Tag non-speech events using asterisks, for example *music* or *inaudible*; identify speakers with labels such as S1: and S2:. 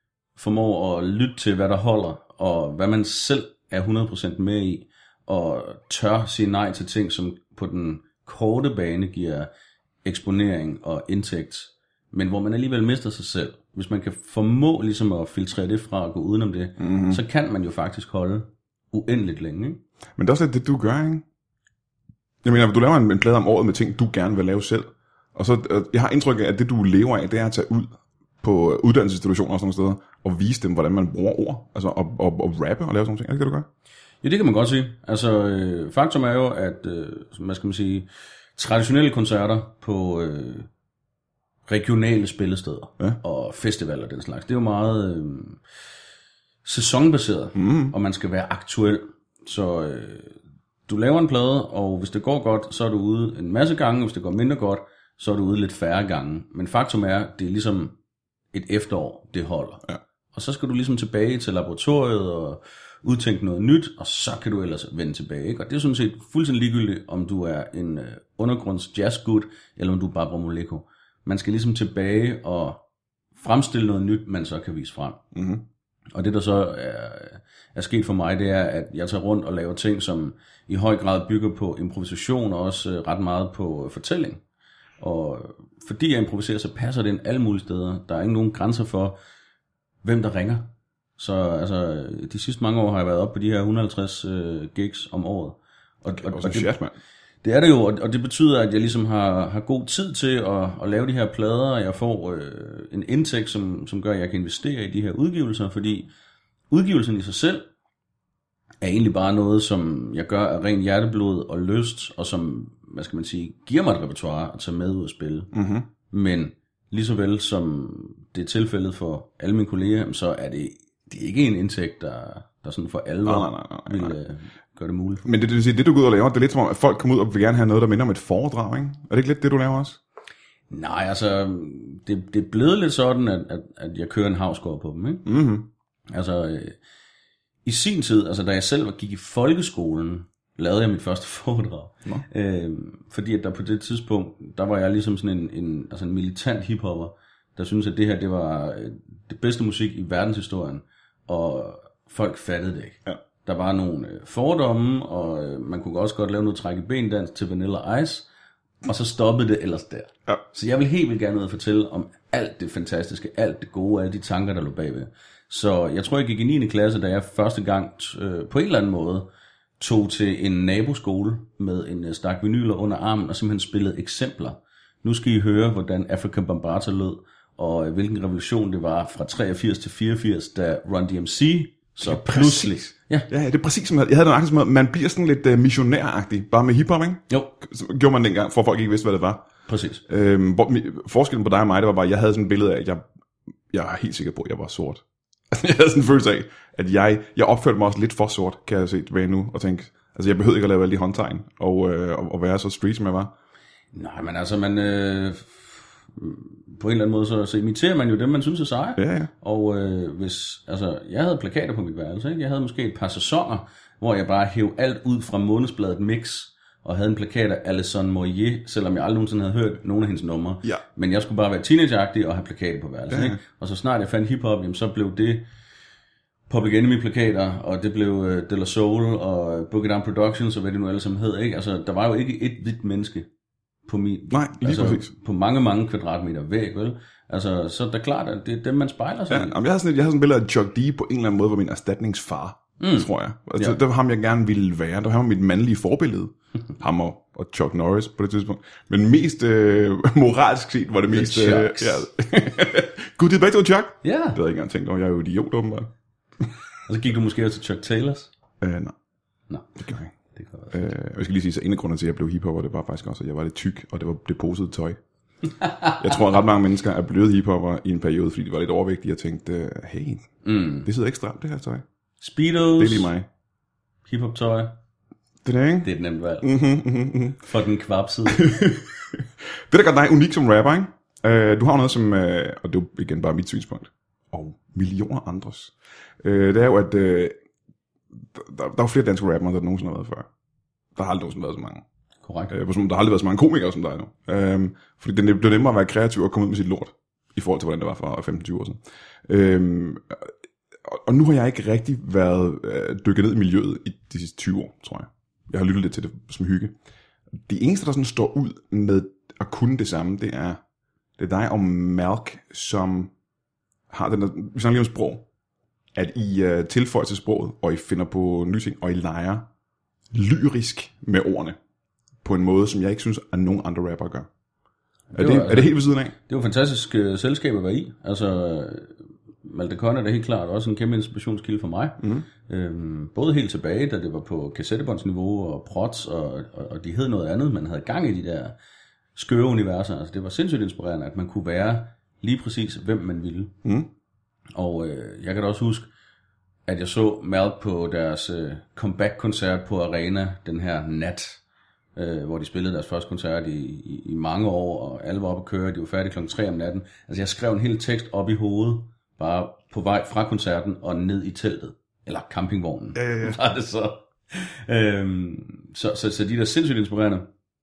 S1: formår at lytte til, hvad der holder, og hvad man selv er 100% med i, og tør sige nej til ting, som på den korte bane giver eksponering og indtægt, men hvor man alligevel mister sig selv. Hvis man kan formå ligesom at filtrere det fra og gå udenom det, mm-hmm. så kan man jo faktisk holde uendeligt længe. Ikke?
S2: Men det er også lidt det, du gør, ikke? Jeg mener, du laver en, en plade om året med ting, du gerne vil lave selv. Og så, øh, jeg har indtryk af, at det, du lever af, det er at tage ud på øh, uddannelsesinstitutioner og sådan nogle steder, og vise dem, hvordan man bruger ord, altså og, og, og rappe og lave sådan nogle ting. Er det ikke det, du gør?
S1: Ja, det kan man godt sige. Altså, øh, faktum er jo, at, øh, som- hvad skal man sige, traditionelle koncerter på øh, regionale spillesteder
S2: Ja.
S1: og festivaler og den slags, det er jo meget øh, sæsonbaseret, mm. og man skal være aktuel. Så øh, du laver en plade, og hvis det går godt, så er du ude en masse gange, hvis det går mindre godt, så er du ude lidt færre gange. Men faktum er, det er ligesom et efterår, det holder. Ja. Og så skal du ligesom tilbage til laboratoriet og udtænke noget nyt, og så kan du ellers vende tilbage. Ikke? Og det er sådan set fuldstændig ligegyldigt, om du er en øh, undergrunds jazzgud, eller om du er Barbara Moleko. Man skal ligesom tilbage og fremstille noget nyt, man så kan vise frem.
S2: Mhm.
S1: Og det, der så er, er sket for mig, det er, at jeg tager rundt og laver ting, som i høj grad bygger på improvisation, og også øh, ret meget på øh, fortælling. Og øh, fordi jeg improviserer, så passer det ind alle mulige steder. Der er ikke nogen grænser for, hvem der ringer. Så altså, de sidste mange år har jeg været oppe på de her 150 øh, gigs om året. Og, og,
S2: Og
S1: og
S2: sådan
S1: det,
S2: shit, mand.
S1: det er det jo, og og det betyder, at jeg ligesom har, har god tid til at, at lave de her plader, og jeg får øh, en indtægt, som, som gør, at jeg kan investere i de her udgivelser, fordi udgivelsen i sig selv er egentlig bare noget, som jeg gør af ren hjerteblod og lyst, og som, hvad skal man sige, giver mig et repertoire at tage med ud og spille.
S2: Mm-hmm.
S1: Men lige så vel som det er tilfældet for alle mine kolleger, jamen, så er det, det er ikke en indtægt, der, der sådan for alvor
S2: Nej, nej, nej, nej, nej.
S1: vil øh, gøre det muligt.
S2: Men det, det vil sige, det du går ud og laver, det er lidt som om, at folk kommer ud og vil gerne have noget, der minder om et foredrag, ikke? Er det ikke lidt det, du laver også?
S1: Nej, altså, det, det er blevet lidt sådan, at, at, at jeg kører en havsgård på dem, ikke?
S2: Mm-hmm.
S1: Altså, øh, i sin tid, altså da jeg selv var- gik i folkeskolen, lavede jeg mit første *laughs* foredrag. Øh, fordi at der på det tidspunkt, der var jeg ligesom sådan en, en, altså en militant hiphopper, der synes at det her det var øh, det bedste musik i verdenshistorien, og folk fattede det ikke.
S2: Ja.
S1: Der var nogle øh, fordomme, og øh, man kunne også godt lave noget trække bendans til Vanilla Ice, og så stoppede det ellers der.
S2: Ja.
S1: Så jeg vil helt vildt gerne ud og fortælle om alt det fantastiske, alt det gode, alle de tanker, der lå bagved. Så jeg tror, jeg gik i 9. klasse, da jeg første gang øh, på en eller anden måde tog til en naboskole med en øh, stak vinyler under armen og simpelthen spillede eksempler. Nu skal I høre, hvordan African Bambata lød, og øh, hvilken revolution det var fra 83 til 84, da Run DMC så pludselig... Ja,
S2: Ja, ja, det er præcis som jeg jeg havde noget som hedder, man bliver sådan lidt uh, missionæragtig, bare med hiphop, ikke?
S1: jo,
S2: Så gjorde man dengang, for folk ikke vidste, hvad det var.
S1: præcis.
S2: Øhm, hvor, mi- forskellen på dig og mig, det var bare, at jeg havde sådan et billede af, at jeg, jeg er helt sikker på, at jeg var sort. *laughs* Altså, jeg havde sådan en følelse af, at jeg, jeg opførte mig også lidt for sort, kan jeg se tilbage nu, og tænke, altså jeg behøvede ikke at lave alle de håndtegn, og, øh, og, og være så street, som jeg var.
S1: Nej, men altså, man... Øh, på en eller anden måde, så, så imiterer man jo dem, man synes er seje.
S2: Ja, ja.
S1: Og øh, hvis, altså, jeg havde plakater på mit værelse, ikke? Jeg havde måske et par sæsoner, hvor jeg bare hæv alt ud fra månedsbladet Mix, og havde en plakat af Alison Moyer, selvom jeg aldrig nogensinde havde hørt nogen af hendes numre.
S2: Ja.
S1: Men jeg skulle bare være teenageagtig og have plakater på værelset. Ja. Ikke? Og så snart jeg fandt hiphop, jamen, så blev det Public Enemy plakater, og det blev øh, De La Soul og Book It On Productions, og hvad det nu alle sammen hed. Ikke? Altså, der var jo ikke et hvidt menneske på min,
S2: Nej, lige
S1: altså,
S2: præcis.
S1: på mange, mange kvadratmeter væg, vel? Altså, så er det klart, at det er dem, man spejler sig
S2: Ja,
S1: i.
S2: jamen, jeg havde sådan et, jeg havde sådan et billede af Chuck D på en eller anden måde var min erstatningsfar, mm. tror jeg. Altså,
S1: Ja.
S2: ja. Det var ham, jeg gerne ville være. Det var ham mit mandlige *laughs* forbillede. ham og, og Chuck Norris på det tidspunkt. Men mest øh, *laughs* moralsk set var det mest... Øh, ja. *laughs*
S1: Chucks.
S2: Gud, det er begge to Chuck.
S1: Ja,
S2: Det havde jeg ikke engang tænkt over. Jeg er jo idiot, åbenbart.
S1: og så gik du måske også til Chuck Taylors.
S2: Øh, nej,
S1: Nå,
S2: det gjorde jeg ikke.
S1: det kan være.
S2: Øh, og jeg skal lige sige, så en af grundene til, at jeg blev hiphopper, det var faktisk også, at jeg var lidt tyk, og det var det posede tøj. jeg tror, at ret mange mennesker er blevet hiphopper i en periode, fordi de var lidt overvægtige og tænkte, øh, hey,
S1: Mm.
S2: det sidder ikke stramt, det her tøj. Det
S1: Speedos,
S2: er lige mig.
S1: hiphop-tøj,
S2: Det er det, ikke?
S1: det er et nemt valg.
S2: Mhm, mhm, mhm.
S1: For den kvapsede.
S2: Det, der gør dig unik som rapper, ikke? Øh, du har noget som, øh, og det er jo igen bare mit synspunkt, og millioner andres, øh, det er jo, at øh, der, der er jo flere danske rappere, end der nogensinde har været før. Der har aldrig nogensinde været så mange.
S1: Korrekt.
S2: Øh, på sådan- der har aldrig været så mange komikere som dig nu. Øh, fordi det er nem- det er nemmere at være kreativ og komme ud med sit lort, i forhold til, hvordan det var for 15-20 år siden. Øh, og, og nu har jeg ikke rigtig været øh, dykket ned i miljøet i de sidste 20 år, tror jeg. Jeg har lyttet lidt til det som hygge. De eneste, der sådan står ud med at kunne det samme, det er, det er dig og Malk, som har den der, vi snakker lige om sprog, at I øh, tilføjer til sproget, og I finder på nye ting, og I leger lyrisk med ordene, på en måde, som jeg ikke synes, at nogen andre rapper gør. Er
S1: Det
S2: det,
S1: var
S2: er det helt ved siden af?
S1: Det var et fantastisk øh, selskab at være i. Altså, øh, Malte Conn er da helt klart også en kæmpe inspirationskilde for mig. Mm. Øhm, både helt tilbage, da det var på kassettebåndsniveau og prots, og, og, og de hed noget andet, man havde gang i de der skøre universer. Altså, det var sindssygt inspirerende, at man kunne være lige præcis, hvem man ville.
S2: Mm.
S1: Og øh, jeg kan da også huske, at jeg så Malk på deres øh, comeback-koncert på Arena den her nat, øh, hvor de spillede deres første koncert i, i, i mange år, og alle var oppe at køre, de var færdige kl. 3 om natten. Altså jeg skrev en hel tekst op i hovedet, bare på vej fra koncerten og ned i teltet, eller campingvognen, ja, ja, ja. var det så. Øhm, så, så. Så de er da sindssygt inspirerende.